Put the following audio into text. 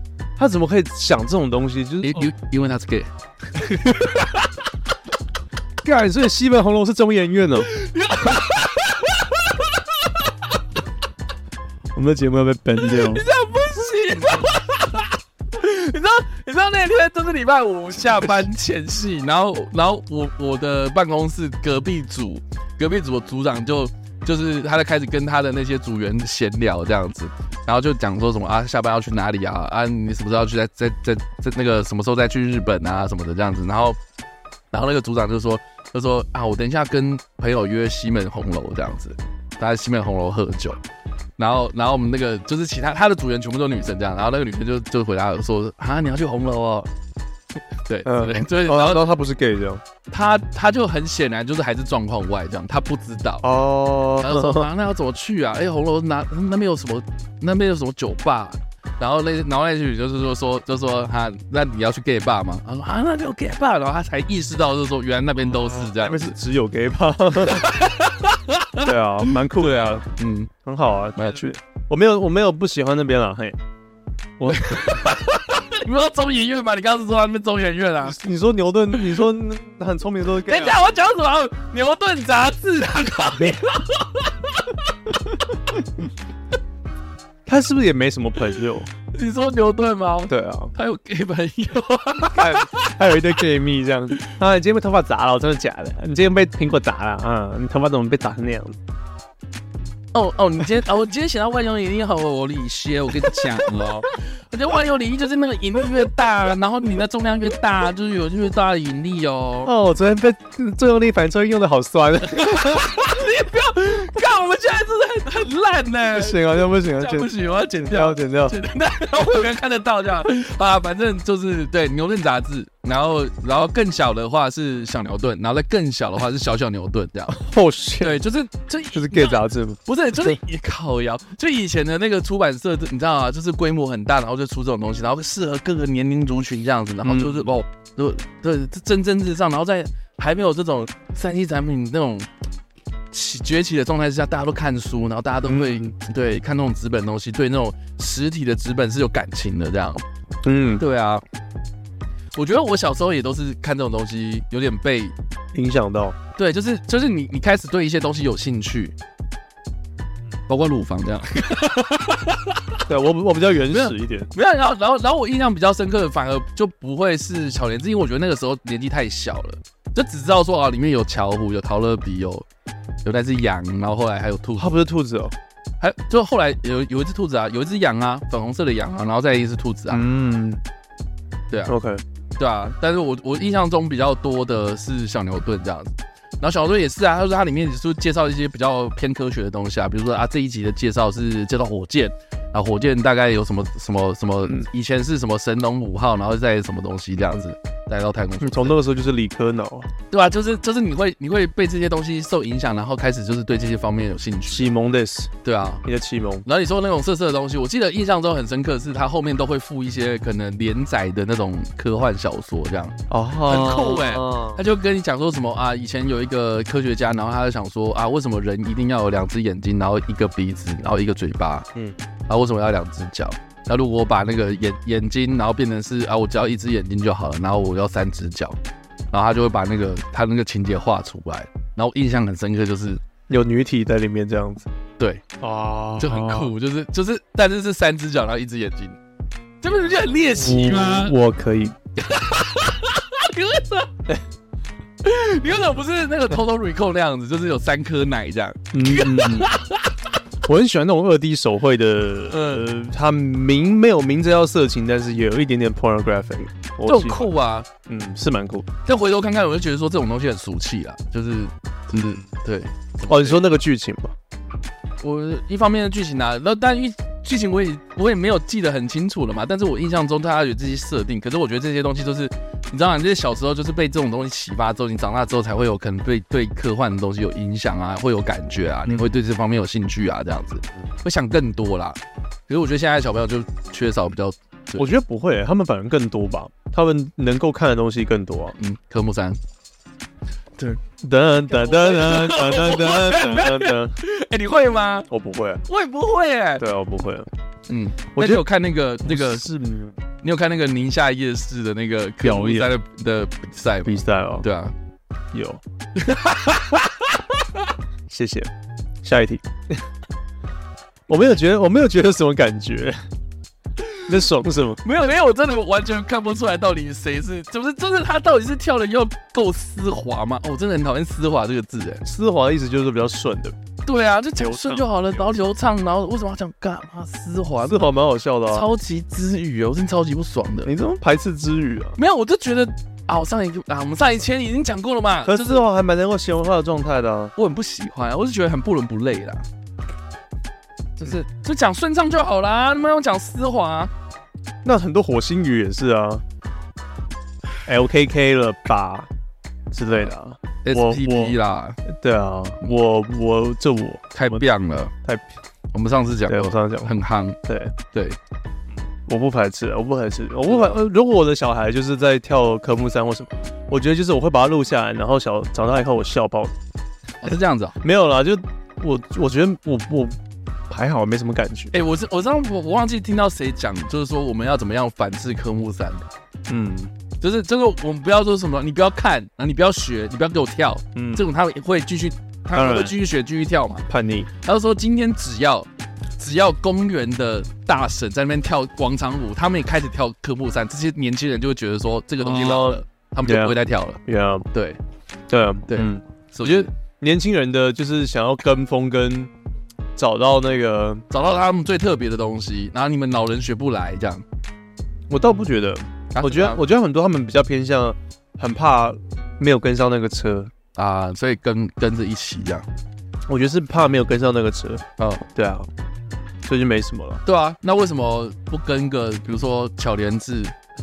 他怎么可以想这种东西？就是因因因为他是 gay，干，所以西门红楼是中研院 哦呢。我们的节目要被 ban 掉。这不行。你知道，你知道那天都是礼拜五下班前夕，然后，然后我我的办公室隔壁组，隔壁组的组长就就是他在开始跟他的那些组员闲聊这样子，然后就讲说什么啊，下班要去哪里啊，啊，你什么时候要去再再再再那个什么时候再去日本啊什么的这样子，然后，然后那个组长就说就说啊，我等一下跟朋友约西门红楼这样子，大家西门红楼喝酒，然后，然后我们那个就是其他他的组员全部都是女生这样，然后那个女生就就回答说啊，你要去红楼哦，对，嗯对，所以哦，然然后后他不是 gay 这样他他就很显然就是还是状况外这样，他不知道，然后说哦，啊，那要怎么去啊？哎，红楼哪那边有什么那边有什么酒吧？然后那然后那句就是说说就说哈、那你要去 gay bar 吗？他说啊，那就 gay bar，然后他才意识到就是说原来那边都是这啊那样边，是只有 gay 吧？对啊，蛮酷的呀，嗯，很好啊，蛮有趣的。我没有，我没有不喜欢那边了，嘿。 你们说中研院吗？你刚刚是说他们中研院啊？你说牛顿，你说很聪明都是 gay 等一啊。下，我讲什么？牛顿杂志啊！靠 你他是不是也没什么朋友？你说牛顿吗？ 对啊，他有 gay 朋友啊？还有 还有一堆 gay 蜜这样子。啊，你今天被头发砸了，真的假的？你今天被苹果砸了啊？你头发怎么被砸成那样子？ 哦哦，你今天哦，我今天写到万有引力和我李歇，我跟你讲 哦，我觉得万有引力就是那个引力越大，然后你的重量越大，就是有越大的引力 哦。哦，我昨天被作用力反作用用的好酸， 看我们现在真的很很烂呢、不行啊，这样不行啊，这样不剪行，我要剪掉。掉剪掉。 那我有人看得到这样啊，反正就是对牛顿杂志，然后然后更小的话是小牛顿，然后再更小的话是小小牛顿这样。哦，shit，对，就是就就是 gay 杂志嘛。不是，就是也靠腰，就以前的那个出版社，你知道啊，就是规模很大，然后就出这种东西，然后适合各个年龄族群这样子，然后就是、哦，就对，这蒸蒸日上，然后在还没有这种三 C 产品那种起崛起的状态之下，大家都看书，然后大家都会、嗯对看那种纸本的东西，对那种实体的纸本是有感情的这样。嗯，对啊，我觉得我小时候也都是看这种东西，有点被影响到。对，就是就是你你开始对一些东西有兴趣，包括乳房这样。对我我比较原始一点。没有，然后然后然后我印象比较深刻的反而就不会是小莲子，因为我觉得那个时候年纪太小了，就只知道说啊里面有巧虎、有陶乐比、有有那只羊，然后后来还有兔， 他不是兔子哦。还就后来有有一只兔子啊，有一只羊啊，粉红色的羊啊，然后再一只兔子啊，嗯，对啊 OK，对啊，但是我我印象中比较多的是小牛顿这样子。然后小牛顿也是啊，他说它里面也是介绍一些比较偏科学的东西啊，比如说啊这一集的介绍是介绍火箭啊，火箭大概有什么什么什么嗯，以前是什么神龙五号，然后再什么东西这样子带到太空去你，嗯从那个时候就是理科脑，啊对吧、就是就是你会你会被这些东西受影响，然后开始就是对这些方面有兴趣，启蒙 this，对啊。你的启蒙。然后你说那种色色的东西，我记得印象中很深刻，是它后面都会附一些可能连载的那种科幻小说这样。哦，很酷欸欸他就跟你讲说什么啊，以前有一个科学家，然后他就想说啊，为什么人一定要有两只眼睛，然后一个鼻子，然后一个嘴巴，嗯嗯，啊，为什么要两只脚？那如果我把那个眼眼睛，然后变成是啊，我只要一只眼睛就好了，然后我要三只脚，然后他就会把那个他那个情节画出来。然后我印象很深刻，就是有女体在里面这样子对，哦，就很酷，就是就是，但是是三只脚，然后一只眼睛， 这不是就很猎奇吗？ 我可以，你为什么？ 你为什么不是那个 Total Recall 那样子，就是有三颗奶这样？嗯，嗯我很喜欢那种二 D 手绘的，呃，它明没有明着要色情，但是也有一点点 pornographic，我这喜很欢，酷啊！嗯，是蛮酷的。再回头看看，我就觉得说这种东西很俗气啊，就是就是对哦，你说那个剧情吧，我一方面的剧情啊，那但一剧情我也我也没有记得很清楚了嘛，但是我印象中它有这些设定，可是我觉得这些东西都是你知道吗？这些小时候就是被这种东西启发之后，你长大之后才会有可能对对科幻的东西有影响啊，会有感觉啊，你会对这方面有兴趣啊，这样子会想更多啦。可是我觉得现在小朋友就缺少比较对我觉得不会、他们反而更多吧，他们能够看的东西更多啊。嗯科目 三，噔噔噔噔噔噔噔噔，哎、你会吗？我哦不会，啊我也不会哎、对啊，我不会。嗯，我我觉就得有看那个那个是嗯你有看那个宁夏夜市的那个科目三的的比赛吗？比赛哦，对啊，有。 谢谢，下一题。 我没有觉得，我没有觉得什么感觉。 你在爽什么？没有没有，我真的完全看不出来到底谁是，就是就是他到底是跳的要够丝滑吗？哦，我真的很讨厌丝滑这个字哎。丝滑的意思就是比较顺的，对啊，就讲流畅顺就好了，然后流畅，然后为什么要讲干嘛丝滑？丝滑蛮好笑的啊。超级之语哦，我真的超级不爽的。你这么排斥之语啊？没有，我就觉得啊，我上一个啊，我们上一期已经讲过了嘛，可就是是丝滑还蛮能够形容他的状态的啊。我很不喜欢啊，我是觉得很不伦不类啦。就是就讲顺畅就好啦，没有讲丝滑啊、那很多火星语也是啊，LKK 了吧之类的、啊。我 STP 啦，对啊，我我这我太棒了，太我们上次讲对我过，上次讲过，很夯，对，对，我不排斥，我不排斥，我不排。呃如果我的小孩就是在跳科目三或什么，我觉得就是我会把它录下来，然后小长大以后我笑爆。哦是这样子啊。没有啦，就我我觉得我我还好，没什么感觉。哎，我是我上我我忘记听到谁讲，就是说我们要怎么样反制科目三，嗯就是就是我们不要说什么，你不要看，然后你不要学，你不要给我跳，嗯，这种他会继续，当他然会继续学，继续跳嘛。叛逆他就说今天只要只要公园的大婶在那边跳广场舞，他们也开始跳科目三，这些年轻人就会觉得说这个东西老了，他们就不会再跳了。哦，Yeah，对，对啊对嗯所以我觉得年轻人的就是想要跟风跟找到那个，找到他们最特别的东西，然后你们老人学不来这样。我倒不觉得，我觉得我觉得很多他们比较偏向很怕没有跟上那个车，啊、所以跟跟着一起这样。我觉得是怕没有跟上那个车，哦，对啊，所以就没什么了。对啊，那为什么不跟个比如说巧莲智，